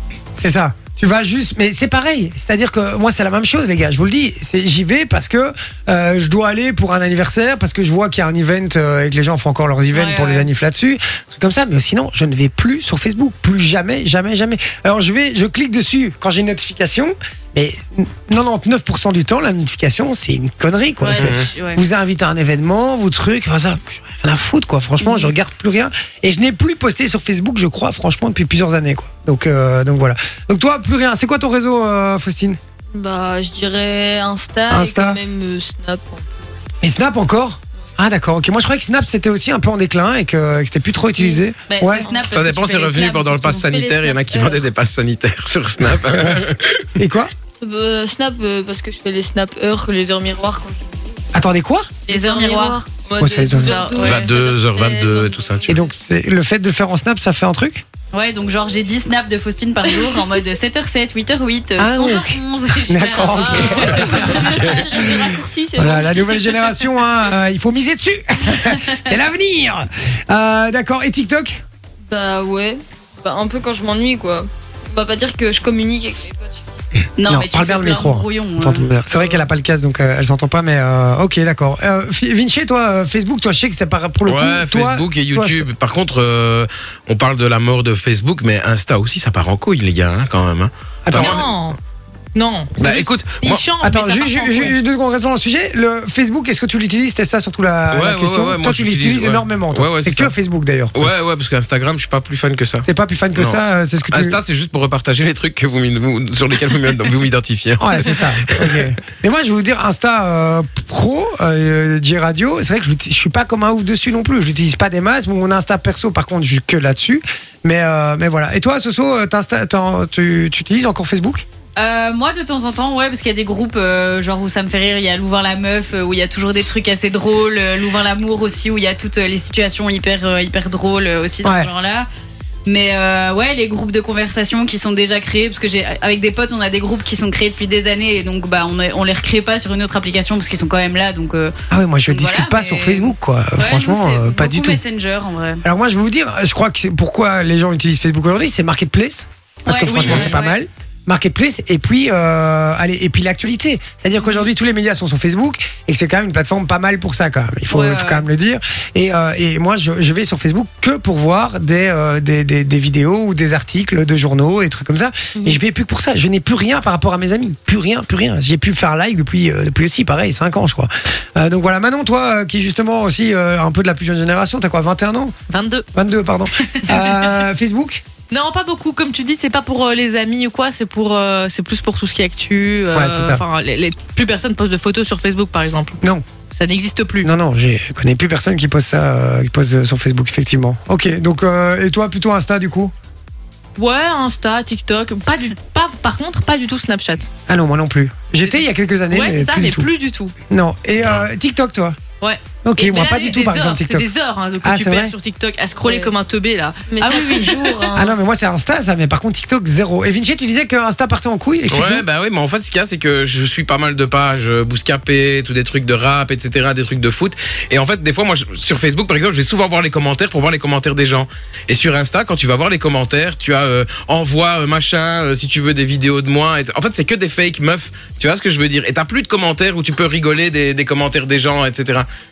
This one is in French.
C'est ça. Tu vas juste, mais c'est pareil. C'est-à-dire que moi, c'est la même chose, les gars. Je vous le dis, C'est- j'y vais parce que euh, je dois aller pour un anniversaire, parce que je vois qu'il y a un event euh, et que les gens font encore leurs events Ouais, pour ouais. les anniversaires là-dessus, trucs comme ça. Mais sinon, je ne vais plus sur Facebook, plus jamais, jamais, jamais. Alors je vais, je clique dessus quand j'ai une notification, mais 99% du temps, la notification, c'est une connerie, quoi. Ouais, C'est- je- ouais. vous invite à un événement, vous truc, enfin, ça, j'en ai rien à foutre quoi. Franchement, je regarde plus rien et je n'ai plus posté sur Facebook, je crois, franchement, depuis plusieurs années quoi. Donc, euh, donc voilà. Donc toi, plus rien. C'est quoi ton réseau, euh, Faustine bah, je dirais Insta, Insta. et quand même euh, Snap. en fait. Et Snap encore Ah d'accord. Ok. Moi, je croyais que Snap c'était aussi un peu en déclin et que, que c'était plus trop utilisé. Bah, Ouais. c'est Snap, parce Ça que dépend, tu fais c'est les revenu flammes, pendant le pass surtout. sanitaire. Il y en a qui Euh. vendaient des passes sanitaires sur Snap. Et quoi Euh, snap, euh, parce que je fais les Snap heures, les heures miroirs. Quand je... Attendez quoi Les heures miroirs. Moi, quoi ça, les heures genre, miroirs ouais, 22, h 22 et tout ça. Tu Et donc c'est- le fait de le faire en Snap, ça fait un truc Ouais, donc genre j'ai 10 snaps de Faustine par jour en mode 7h7, 8h8. Ah, ouais. 11h11. D'accord. ok. Je vais sortir Ah, des raccourcis, c'est Voilà, la nouvelle génération, hein, euh, il faut miser dessus. c'est l'avenir. Euh, d'accord. Et TikTok bon. Bah, ouais. Bah, un peu quand je m'ennuie, quoi. On va pas dire que je communique avec mes potes. Non, Non, mais tu parle fais bien le plein de micro, hein. brouillons, hein. T'entends bien. C'est vrai qu'elle a pas le casque, donc euh, elle s'entend pas, mais euh, ok, d'accord. Euh, Fi- Vinci, toi, euh, Facebook, toi, je sais que c'est pas pour le ouais, coup. toi- Facebook et toi, YouTube. Par contre, euh, on parle de la mort de Facebook, mais Insta aussi, ça part en couille, les gars, hein, quand même. hein. Attends, Enfin, moi- Non. Non. bah écoute, Il moi- change. Attends, mais ça ju- part ju- en ju- couille. ju- deux secondes, restons dans le sujet. Le Facebook, est-ce que tu l'utilises C'était ça surtout la, Ouais, la ouais, question. ouais, ouais, toi, moi, tu j'utilise, l'utilises ouais. énormément. toi. Ouais, ouais, c'est c'est que ça. Facebook d'ailleurs. ouais, ouais, parce qu'Instagram, je suis pas plus fan que ça. T'es pas plus fan que Non. ça, euh, c'est ce que tu. Insta, c'est juste pour partager les trucs que vous, m'id- sur lesquels vous m'id- vous m'identifiez. Ouais, c'est ça. ok. Mais moi, je vais vous dire, Insta euh, Pro, euh, J-Radio, c'est vrai que je, l'uti- je suis pas comme un ouf dessus non plus. Je l'utilise pas des masses. Mon Insta perso, par contre, je suis que là-dessus. Mais, euh, mais voilà. Et toi, Soso, euh, t'insta- t'en- tu tu utilises encore Facebook Euh, moi, de temps en temps, ouais, parce qu'il y a des groupes euh, genre où ça me fait rire. Il y a Louvain la meuf euh, où il y a toujours des trucs assez drôles. euh, Louvain l'amour aussi où il y a toutes euh, les situations hyper euh, hyper drôles euh, aussi dans Ouais. ce genre-là. Mais euh, ouais, les groupes de conversation qui sont déjà créés parce que j'ai avec des potes, on a des groupes qui sont créés depuis des années et donc bah on, est- on les recrée pas sur une autre application parce qu'ils sont quand même là. Donc euh, Ah oui, moi je Donc discute voilà, pas mais- sur Facebook, quoi. ouais, Franchement, nous, c'est euh, pas du tout. beaucoup Messenger en vrai. Alors moi, je vais vous dire, je crois que c'est pourquoi les gens utilisent Facebook aujourd'hui, c'est marketplace, parce que Ouais, oui, franchement, ouais, c'est pas ouais. mal. Marketplace et puis euh, allez et puis l'actualité. C'est-à-dire qu'aujourd'hui tous les médias sont sur Facebook et que c'est quand même une plateforme pas mal pour ça quand même. Il faut, Ouais, il faut ouais. quand même le dire. Et, euh, et moi je, je vais sur Facebook que pour voir des, euh, des, des des vidéos ou des articles de journaux et trucs comme ça. Mhm. Mais je vais plus que pour ça. Je n'ai plus rien par rapport à mes amis. Plus rien, plus rien. J'ai pu faire live depuis euh, depuis aussi pareil 5 ans je crois. Euh, donc voilà. Manon toi euh, qui est justement aussi euh, un peu de la plus jeune génération. T'as quoi 21 ans 22. 22, pardon. Euh, Facebook Non, pas beaucoup. Comme tu dis, c'est pas pour euh, les amis ou quoi. C'est pour, euh, c'est plus pour tout ce qui est actu. euh, Ouais, c'est ça. Enfin, les, les- plus personne poste de photos sur Facebook, par exemple. Non. ça n'existe plus. Non, non, j'ai- je connais plus personne qui pose ça, euh, qui pose euh, sur Facebook, effectivement. Ok, donc, euh, et toi, plutôt Insta, du coup Ouais, Insta, TikTok, pas du, pas, par contre, pas du tout Snapchat. Ah non, moi non plus. J'étais il y a quelques années, ouais, mais c'est ça, plus mais du tout. plus du tout. Non, et Ah. euh, TikTok, toi Ouais. Ok, Et moi des- pas du des tout, par heures, exemple, TikTok. C'est des heures hein, que Ah, tu c'est perds vrai sur TikTok à scroller Ouais. comme un teubé là. Mais Ah ça oui, oui. toujours. hein. Ah non, mais moi c'est Insta, ça, mais par contre TikTok, zéro. Et Vinci, tu disais que Insta partait en couille explique-nous. Ouais, bah oui, mais en fait, ce qu'il y a, c'est que je suis pas mal de pages, euh, Bouscapé, tout des trucs de rap, etc., des trucs de foot. Et en fait, des fois, moi, je- sur Facebook, par exemple, je vais souvent voir les commentaires pour voir les commentaires des gens. Et sur Insta, quand tu vas voir les commentaires, tu as euh, envoie euh, machin, euh, si tu veux des vidéos de moi. Et t- en fait, c'est que des fake meufs. Tu vois ce que je veux dire Et t'as plus de commentaires où tu peux rigoler des, des commentaires des gens, etc.